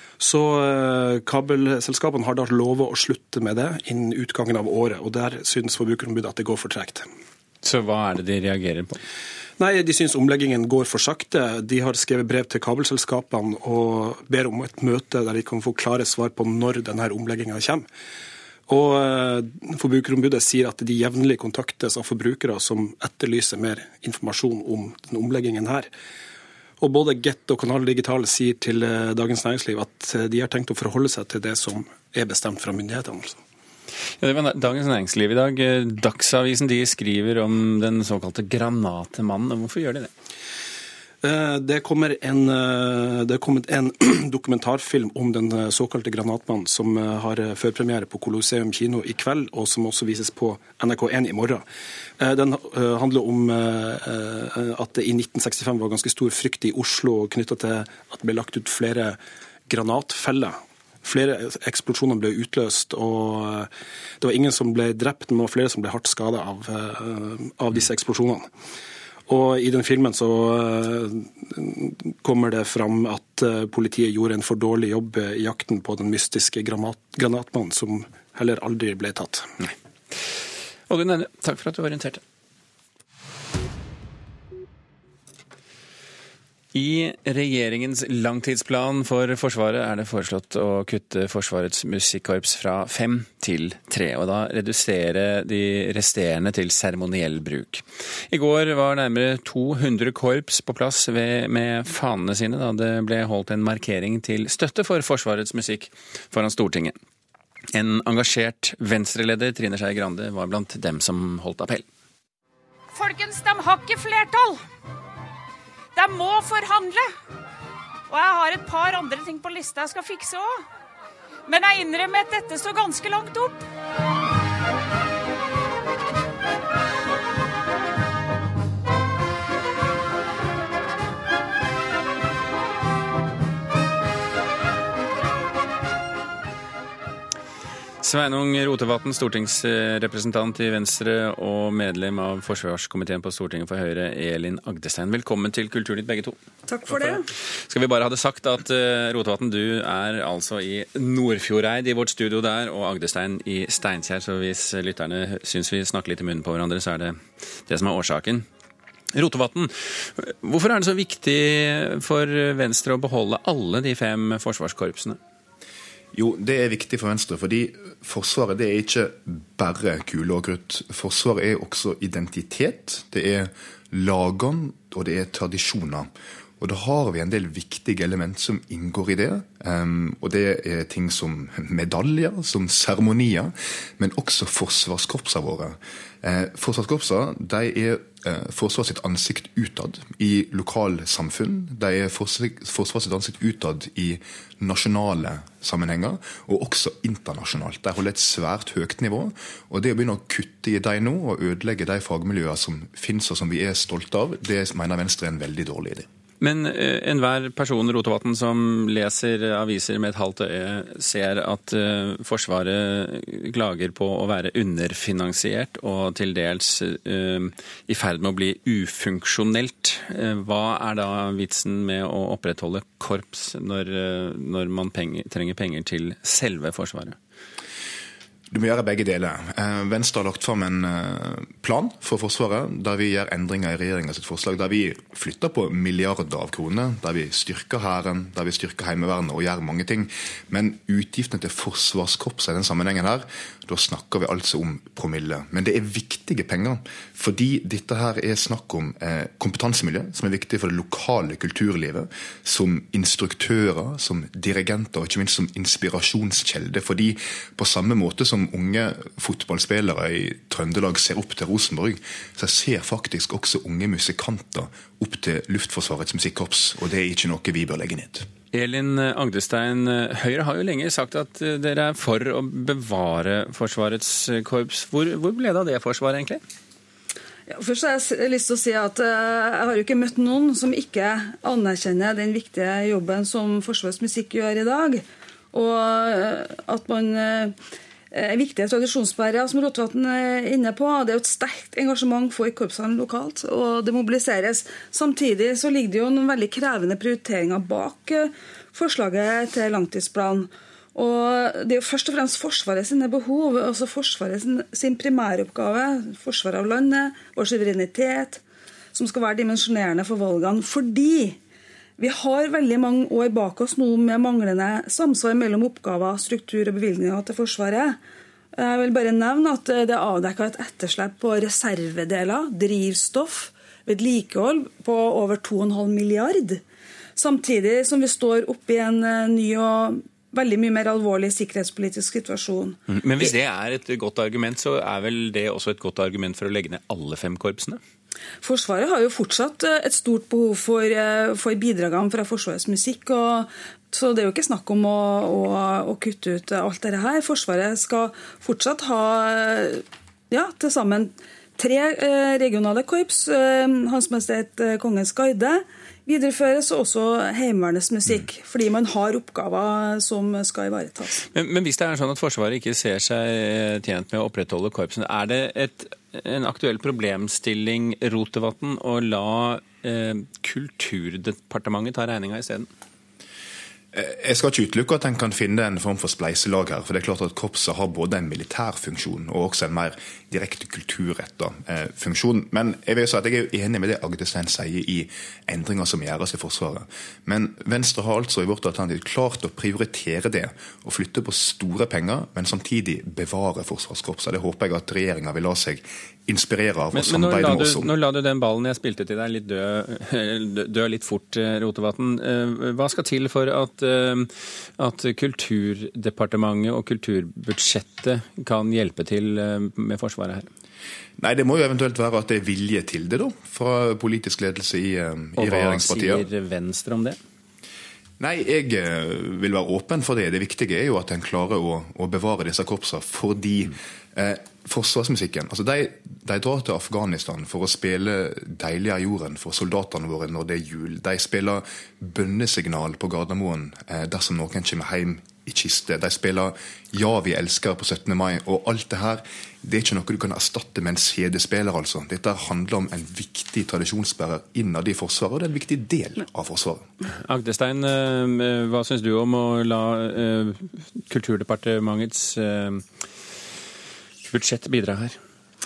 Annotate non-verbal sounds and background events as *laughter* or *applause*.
Så eh, kabelselskapene har da lovet å slutte med det innen utgangen av året. og Der synes Forbrukerombudet at det går for tregt. Så hva er det de reagerer på? Nei, De syns omleggingen går for sakte. De har skrevet brev til kabelselskapene og ber om et møte der de kan få klare svar på når denne omlegginga kommer. Og eh, Forbrukerombudet sier at de jevnlig kontaktes av forbrukere som etterlyser mer informasjon om den omleggingen her. Og Både Get og Kanal Digital sier til eh, Dagens Næringsliv at eh, de har tenkt å forholde seg til det som er bestemt fra myndighetene. altså. Ja, det var Dagens Næringsliv i dag. Dagsavisen de skriver om den såkalte Granatemannen. Hvorfor gjør de det? Eh, det kommer en, eh, det er kommet en *clears throat* dokumentarfilm om den eh, såkalte Granatmannen som har førpremiere på Colosseum kino i kveld, og som også vises på NRK1 i morgen. Den handler om at det i 1965 var ganske stor frykt i Oslo knytta til at det ble lagt ut flere granatfeller Flere eksplosjoner ble utløst, og det var ingen som ble drept, men det var flere som ble hardt skada av, av, disse eksplosjonene. Og I den filmen så eh, kommer det fram at eh, politiet gjorde en for dårlig jobb i jakten på den mystiske granatmannen, som heller aldri ble tatt. Nei. du Ende, takk for at du orienterte. I regjeringens langtidsplan for Forsvaret er det foreslått å kutte Forsvarets musikkorps fra fem til tre, og da redusere de resterende til seremoniell bruk. I går var nærmere 200 korps på plass ved, med fanene sine da det ble holdt en markering til støtte for Forsvarets musikk foran Stortinget. En engasjert venstreleder, Trine Skei Grande, var blant dem som holdt appell. Folkens, de har ikke flertall! De må forhandle! Og jeg har et par andre ting på lista jeg skal fikse òg. Men jeg innrømmer at dette står ganske langt opp. Sveinung Rotevatn, stortingsrepresentant i Venstre og medlem av forsvarskomiteen på Stortinget for Høyre, Elin Agdestein. Velkommen til Kulturnytt, begge to. Takk for det. Skal vi bare ha det sagt at uh, Rotevatn, du er altså i Nordfjordeid i vårt studio der, og Agdestein i Steinkjer, så hvis lytterne syns vi snakker litt i munnen på hverandre, så er det det som er årsaken. Rotevatn, hvorfor er det så viktig for Venstre å beholde alle de fem forsvarskorpsene? Jo, det er viktig for Venstre, fordi Forsvaret det er ikke bare kule og krutt. Forsvaret er også identitet. Det er lagene, og det er tradisjoner. Og da har vi en del viktige element som inngår i det. Um, og det er ting som medaljer, som seremonier, men også forsvarskorpsene våre. Eh, Forsvarskorpsene de er Forsvaret sitt ansikt utad i lokalsamfunn. De er Forsvaret sitt ansikt utad i nasjonale sammenhenger, og også internasjonalt. De holder et svært høyt nivå. Og det å begynne å kutte i dem nå, og ødelegge de fagmiljøene som finnes og som vi er stolte av, det mener Venstre er en veldig dårlig idé. Men uh, enhver person Rotevatn, som leser aviser med et halvt øye, ser at uh, Forsvaret klager på å være underfinansiert og til dels uh, i ferd med å bli ufunksjonelt. hva er da vitsen med å opprettholde korps når, når man penger, trenger penger til selve Forsvaret? Du må gjøre begge deler. Eh, Venstre har lagt fram en eh, plan for Forsvaret der vi gjør endringer i regjeringa sitt forslag. Der vi flytter på milliarder av kroner. Der vi styrker Hæren, der vi styrker Heimevernet og gjør mange ting. Men utgiftene til forsvarskorpset i den sammenhengen her, da snakker vi altså om promille. Men det er viktige penger, fordi dette her er snakk om eh, kompetansemiljø som er viktig for det lokale kulturlivet. Som instruktører, som dirigenter og ikke minst som inspirasjonskjelde. Fordi på samme måte som som unge fotballspillere i Trøndelag ser opp til Rosenborg, så ser faktisk også unge musikanter opp til Luftforsvarets musikkorps. Og det er ikke noe vi bør legge ned. Elin Agdestein, Høyre har jo lenge sagt at dere er for å bevare Forsvarets korps. Hvor, hvor ble det av det forsvaret, egentlig? Ja, først har jeg lyst til å si at Jeg har jo ikke møtt noen som ikke anerkjenner den viktige jobben som Forsvarets musikk gjør i dag. Og at man Eh, viktige tradisjonsbærere, som Rotevatn er inne på. Det er jo et sterkt engasjement for korpsene lokalt, og det mobiliseres. Samtidig så ligger det jo noen veldig krevende prioriteringer bak eh, forslaget til langtidsplan. Og Det er jo først og fremst Forsvaret sine behov, altså Forsvaret sin, sin primæroppgave, forsvaret av landet, vår suverenitet, som skal være dimensjonerende for valgene. Fordi vi har veldig mange år bak oss nå med manglende samsvar mellom oppgaver, struktur og bevilgninger til Forsvaret. Jeg vil bare nevne at det er avdekka et etterslep på reservedeler, drivstoff, vedlikehold på over 2,5 milliard. Samtidig som vi står oppe i en eh, ny og veldig mye mer alvorlig sikkerhetspolitisk situasjon. Mm, men hvis det er et godt argument, så er vel det også et godt argument for å legge ned alle fem korpsene? Forsvaret har jo fortsatt eh, et stort behov for, eh, for bidragene fra Forsvarets musikk. og så det er jo ikke snakk om å, å, å kutte ut alt dette her. Forsvaret skal fortsatt ha ja, til sammen tre regionale korps. Hans Majestet Kongens Garde videreføres også Heimevernets musikk, mm. fordi man har oppgaver som skal ivaretas. Men, men, hvis det er sånn at Forsvaret ikke ser seg tjent med å opprettholde korpsen, er det et, en aktuell problemstilling, Rotevatn, å la eh, Kulturdepartementet ta regninga isteden? Jeg skal ikke utelukke at en kan finne en form for spleiselag her. for det er klart at Korpset har både en militær funksjon og også en mer direkte kulturretta eh, funksjon. Men jeg vil si at jeg er enig med det Agdestein sier i endringer som gjøres i Forsvaret. Men Venstre har altså i vårt alternativ klart å prioritere det. Å flytte på store penger, men samtidig bevare Forsvarskorpset. Det håper jeg at regjeringa vil la seg inspirere av og samarbeide med oss om. Nå la du den ballen jeg spilte til deg litt dø, *laughs* dø litt fort, eh, Rotevatn. Eh, hva skal til for at, eh, at Kulturdepartementet og kulturbudsjettet kan hjelpe til med Forsvaret her? Nei, Det må jo eventuelt være at det er vilje til det da, fra politisk ledelse i, i regjeringspartiene. Og hva sier Venstre om det? Nei, jeg vil være åpen for det. Det viktige er jo at en klarer å, å bevare disse korpsene fordi eh, forsvarsmusikken altså de, de, drar til Afghanistan for å spille 'Deilig er jorden' for soldatene våre når det er jul. De spiller bønnesignal på Gardermoen eh, dersom noen kommer hjem i kiste. De spiller 'Ja, vi elsker' på 17. mai. Og alt det her det er ikke noe du kan erstatte med en CD-spiller. altså. Dette handler om en viktig tradisjonsbærer innad i Forsvaret, og det er en viktig del av Forsvaret. Agdestein, eh, hva syns du om å la eh, Kulturdepartementets budsjett bidra her?